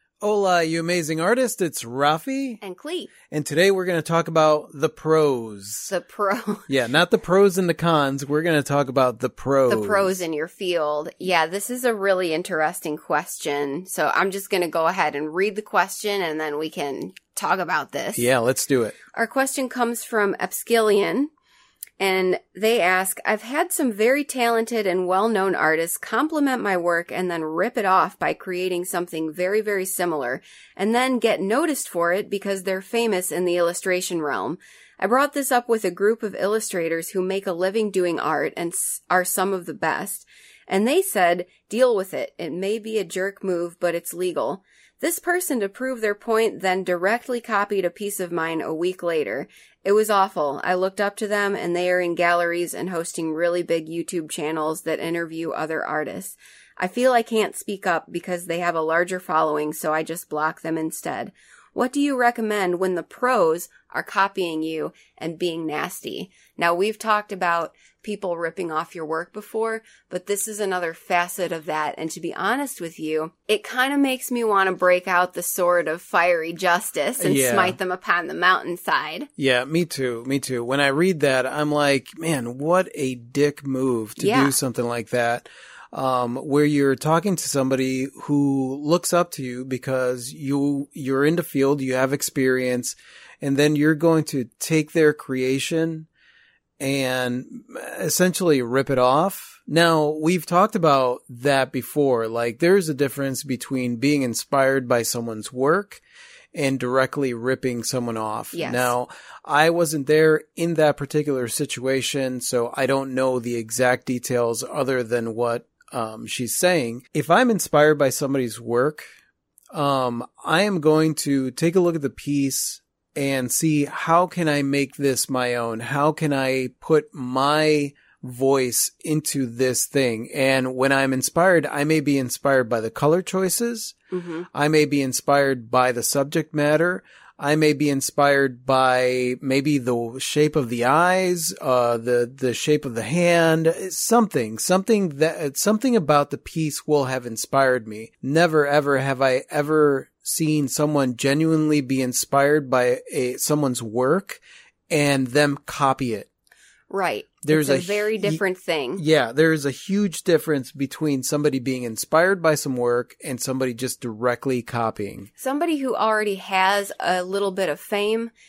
Hola, you amazing artist. It's Rafi. and Klee. And today we're going to talk about the pros. The pro, yeah, not the pros and the cons. We're going to talk about the pros. the pros in your field. Yeah, this is a really interesting question. So I'm just going to go ahead and read the question and then we can talk about this. Yeah, let's do it. Our question comes from Epskillion, and they ask I've had some very talented and well known artists compliment my work and then rip it off by creating something very, very similar, and then get noticed for it because they're famous in the illustration realm. I brought this up with a group of illustrators who make a living doing art and are some of the best, and they said, deal with it. It may be a jerk move, but it's legal. This person, to prove their point, then directly copied a piece of mine a week later. It was awful. I looked up to them, and they are in galleries and hosting really big YouTube channels that interview other artists. I feel I can't speak up because they have a larger following, so I just block them instead. What do you recommend when the pros are copying you and being nasty? Now, we've talked about people ripping off your work before, but this is another facet of that. And to be honest with you, it kind of makes me want to break out the sword of fiery justice and Yeah. smite them upon the mountainside. Yeah, me too. Me too. When I read that, I'm like, man, what a dick move to Yeah. do something like that. Um, where you're talking to somebody who looks up to you because you, you're in the field, you have experience, and then you're going to take their creation and essentially rip it off. Now, we've talked about that before. Like, there's a difference between being inspired by someone's work and directly ripping someone off. Yes. Now, I wasn't there in that particular situation, so I don't know the exact details other than what um, she's saying. If I'm inspired by somebody's work, um, I am going to take a look at the piece and see how can I make this my own? How can I put my voice into this thing? And when I'm inspired, I may be inspired by the color choices. hmm I may be inspired by the subject matter. I may be inspired by maybe the shape of the eyes, uh, the, the shape of the hand, something, something that, something about the piece will have inspired me. Never ever have I ever seen someone genuinely be inspired by a, someone's work and them copy it. Right. There's it's a, a very different thing. Yeah, there is a huge difference between somebody being inspired by some work and somebody just directly copying. Somebody who already has a little bit of fame,